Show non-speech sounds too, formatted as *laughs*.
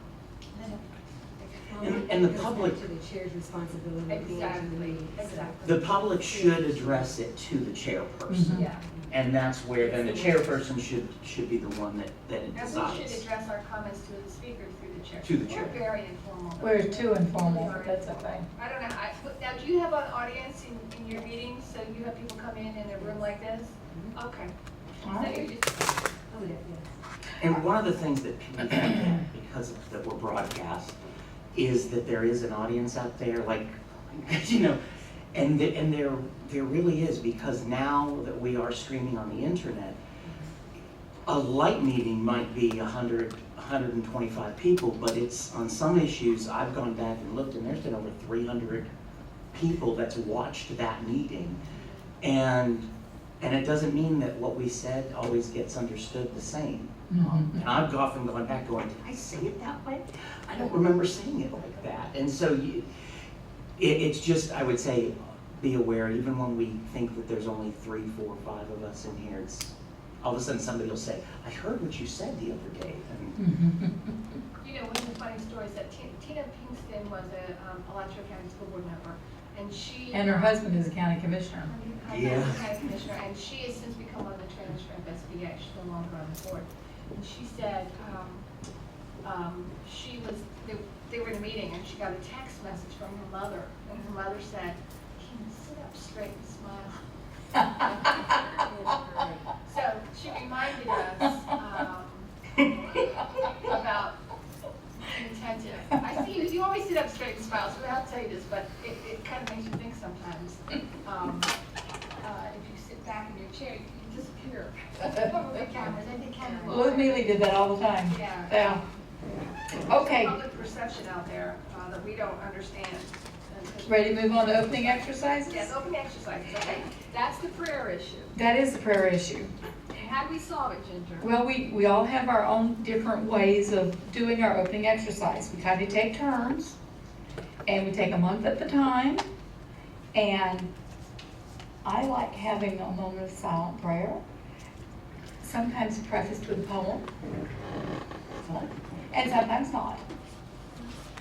then. And- and the public- It goes back to the chair's responsibility of going to the Exactly, meeting. so- exactly. The public should address it to the Mhm. chairperson. Yeah, And that's where, then the chairperson should, should be the one that, that and we should decides. address our comments to the speaker through the chair. To the chair. We're very informal. We're too informal, We are that's a informal. thing. I don't know, I, but now, do you have an audience in, in your meetings, so you have people come in in a room like this? Okay. So you're just- Oh, yeah, yes. And one of the things that people forget, because of- that we're broadcast, is that there is an audience out there, like, *laughs* you know, and, the- and there, there really is, because now that we are streaming on the internet, a light meeting might be a hundred, hundred and twenty-five people, but it's, on some issues, I've gone back and looked, and there's been over three hundred people that's watched that meeting. And, and it doesn't mean that what we said always gets understood the same. Um, And I've often gone back going, did I say it that way? I don't remember saying it like that. And so you, it, it's just, I would say, be aware, even when we think that there's only three, four, five of us in here, it's, all of a sudden somebody will say, I heard what you said the other day. And Mm-hmm. You know, one of the funny stories that Ti- Tina Pinkston was a um, Alachua County School Board member, and she. *laughs* And her husband is a county commissioner. Her Yeah. husband's a county commissioner, and she has since become one of the trainers for FSBA, she's no longer on the board. And she said, um, um, she was, they, they were in a meeting, and she got a text message from her mother, and her mother said, can you sit up straight and smile? So she reminded us um, *laughs* about intention. I see you, you always sit up straight and smile, so I'll tell you this, but it, it kind of makes you think sometimes. Um, uh, If you sit back in your chair, you can *laughs* disappear. Over the cameras, I think cameras. Lou Mealy did that all the time. Yeah. Okay, Public perception out there uh, that we don't understand. ready to move on to opening exercises? Yes, open exercises, okay? That's the prayer issue. That is the prayer issue. How do we solve it, Ginger? Well, we, we all have our own different ways of doing our opening exercise. We kind of take turns, and we take a month at the time. And I like having a moment of silent prayer, sometimes prefaced with a poem. So, And sometimes not.